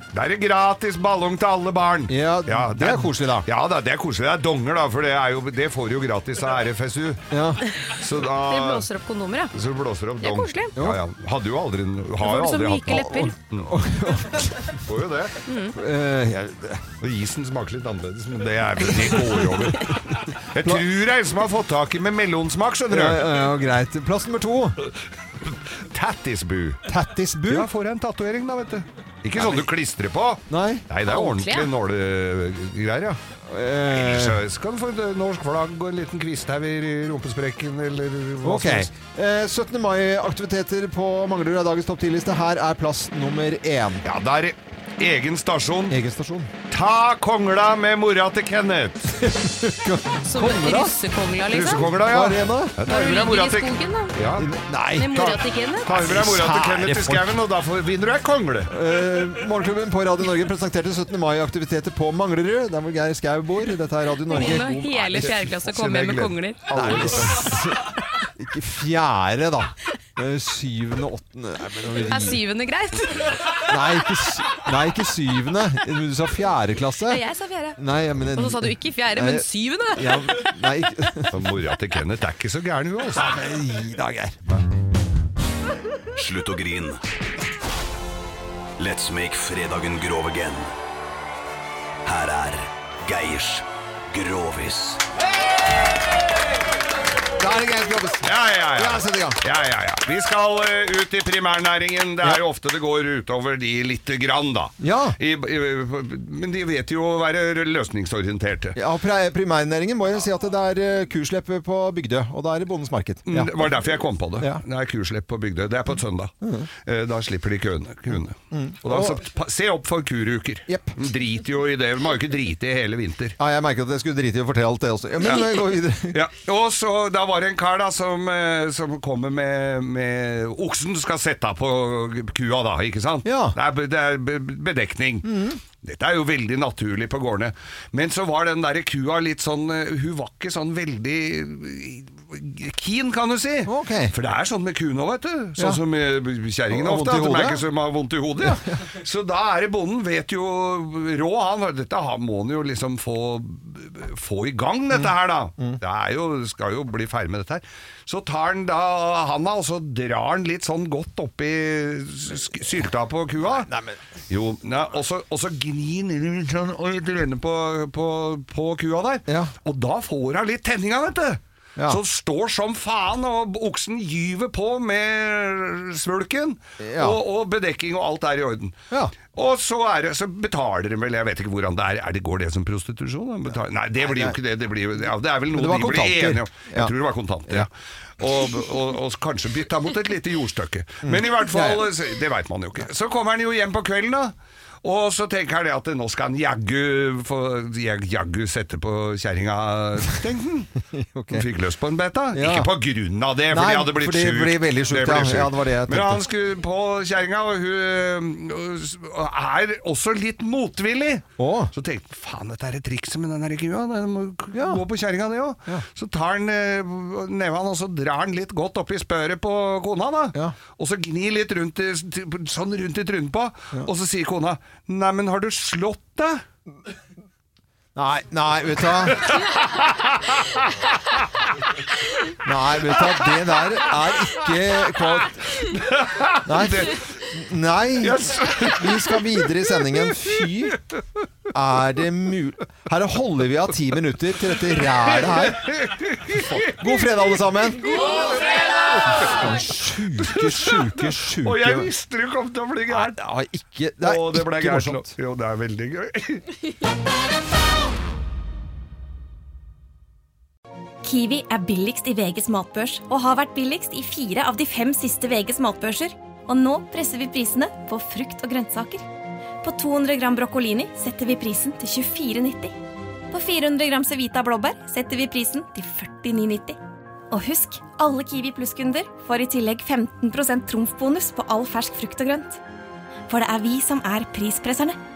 Da er det gratis ballong til alle barn. Ja, det er koselig, da. Ja, da, det er koselig. Det er donger, da, for det, er jo, det får du jo gratis av RFSU. Ja. Så da Det blåser opp kondomer, ja. Så du blåser opp er dong. koselig. Ja, ja. Hadde jo aldri Har jo får aldri liksom hatt myke lepper. Mm. Får jo det. Eh, jeg- Og isen smaker litt annerledes, men det, er, det går over. Jeg tror det er en som har fått tak i med melonsmak, skjønner ja, du. ja, ja, greit. Plass nummer to. Tattisbu. Tattisbu. Ja, får jeg en tatovering, da, vet du. Ikke sånn du klistrer på. Nei. Nei, det er ordentlig nålegreier, ja. Eh, Så skal du få et norsk flagg og en liten kvist her i rumpesprekken, eller hva Ok. som helst. Eh, 17. mai-aktiviteter på Manglerud er dagens topp 10-liste. Her er plass nummer én. Ja, da er det egen stasjon. Egen stasjon. Ta kongla med mora til Kenneth. Som russekongla, liksom. Russekongla, ja. Arena? Ja, Ta Når med du deg mora ligger i til skogen, da. Ja. Nei. Med mora til Kenneth. Ta med deg mora til Sære Kenneth i folk. skauen, og da får- vinner du ei kongle. Eh, Morgenklubben på Radio Norge presenterte 17. mai-aktiviteter på Manglerud, der hvor Geir Skau bor. Dette er Radio Norge. Når hele fjerdeklasse Siden kommer jeg hjem med gleder- kongler. Nei, ikke fjerde, da. eh, syvende, åttende Nei, men nå- Er syvende greit? nei, ikke, sy- nei, ikke syvende. Du sa fjerde klasse. Jeg sa fjerde. Nei, jeg mener- Og så sa du ikke fjerde, men Nei, syvende. Ja, nei, ikke- Og Mora til Kenneth er ikke så gæren, hun, altså. Gi deg, Geir. Slutt å grin. Let's make fredagen grov again. Her er Geirs Grovis. Da er det greit jobbes. Ja, ja, ja. Ja, sett i gang. Ja, ja, ja. Vi skal eh, ut i primærnæringen. Det er jo ofte det går utover de lite grann, da. Ja. I, i, men de vet jo å være løsningsorienterte. Ja, pri- primærnæringen må jeg si at det er eh, kuslepp på Bygdø, og da er det Bondens Marked. Ja. Det var derfor jeg kom på det. Ja. Det er kurslepp på Bygdøy. Det er på et søndag. Eh, Da slipper de køene. køene. Mm. Og da, så, pa- se opp for kuruker. Jepp. De driter jo i det. De har jo ikke driti i hele vinter. Ja, jeg merket at jeg skulle drite i å fortelle alt det også. Ja, men vi går videre. Ja. Og så Da var det en kar da som, eh, som kommer med, med Oksen skal sette av på kua, da, ikke sant? Ja. Mhm. Det er, be- det er be- bedekning. Dette er jo veldig naturlig på gårdene. Men så var den derre kua litt sånn eh, Hun var ikke sånn veldig eh, keen, kan du si. Ok. For det er sånn med kuene òg, vet du. Ja. Sånn som eh, kjerringene Og- og ofte. vondt i At de hodet. er ikke så har vondt i hodet. Ja. Så da er det bonden vet jo rå, han. Dette har- må han jo liksom få, få i gang, dette her, da. Mm. Det er jo, skal jo bli ferdig med dette her. Så tar han da handa, og så drar han litt sånn godt oppi sk- sylta på kua. Jo, ja, og så, og så gnir han rundt sånn og drøner på, på, på kua der. Ja. Og da får hun litt tenninga, vet du. Ja. Så står som faen, og oksen gyver på med svulken. Ja. Og, og bedekking og alt er i orden. Ja. Og så, er det, så betaler de vel, jeg vet ikke hvordan det er, er det, går det som prostitusjon? da? Betal- Nei, det blir jo ikke det, det blir jo ja, Det er vel det noe var de blir kontanter. enige om. Jeg Ja. tror det var kontanter, ja. Og, og, og kanskje bytta mot et lite jordstykke. Men i hvert fall, Mm. Ja, ja. så- det veit man jo ikke. Så kommer han jo hjem på kvelden, da. Og så tenker han det at nå skal han jaggu få- jag- jaggu sette på kjerringa, tenkte han. Ok. Han fikk lyst på en beta. Ja. Ikke på grunn av det, for Nei, det hadde blitt for det sjukt. blir veldig sjukt, ja. Ja, det var det jeg Men tenkte. han skulle på kjerringa, og hun øh, er også litt motvillig. Å. Så tenkte han faen, dette er et trikset med den her kua. Den må k- Ja. gå på kjerringa, det òg. Så tar han øh, neven og så drar han litt godt oppi spøret på kona, da. Ja. Og så gnir litt rundt i, sånn rundt i trynet på, og så sier kona Neimen, har du slått deg? Nei, nei, vet du hva. Nei, vet du hva, det der er ikke kvalt... Nei, nei, Yes. vi skal videre i sendingen. Fy, er det mulig? Her holder vi av ti minutter til dette rælet her. God fredag, alle sammen. God fredag! Sjuke, sjuke, Og jeg sjuke. visste du kom til å bli Nei, gæren. det er ikke, det Og det er ble ikke gærent. nå. morsomt. Jo, det er veldig gøy. Kiwi er billigst i VGs matbørs og har vært billigst i fire av de fem siste VGs matbørser. Og nå presser vi prisene på frukt og grønnsaker. På 200 gram broccolini setter vi prisen til 24,90. På 400 gram Cevita blåbær setter vi prisen til 49,90. Og husk, alle Kiwi Pluss-kunder får i tillegg 15 trumfbonus på all fersk frukt og grønt. For det er vi som er prispresserne.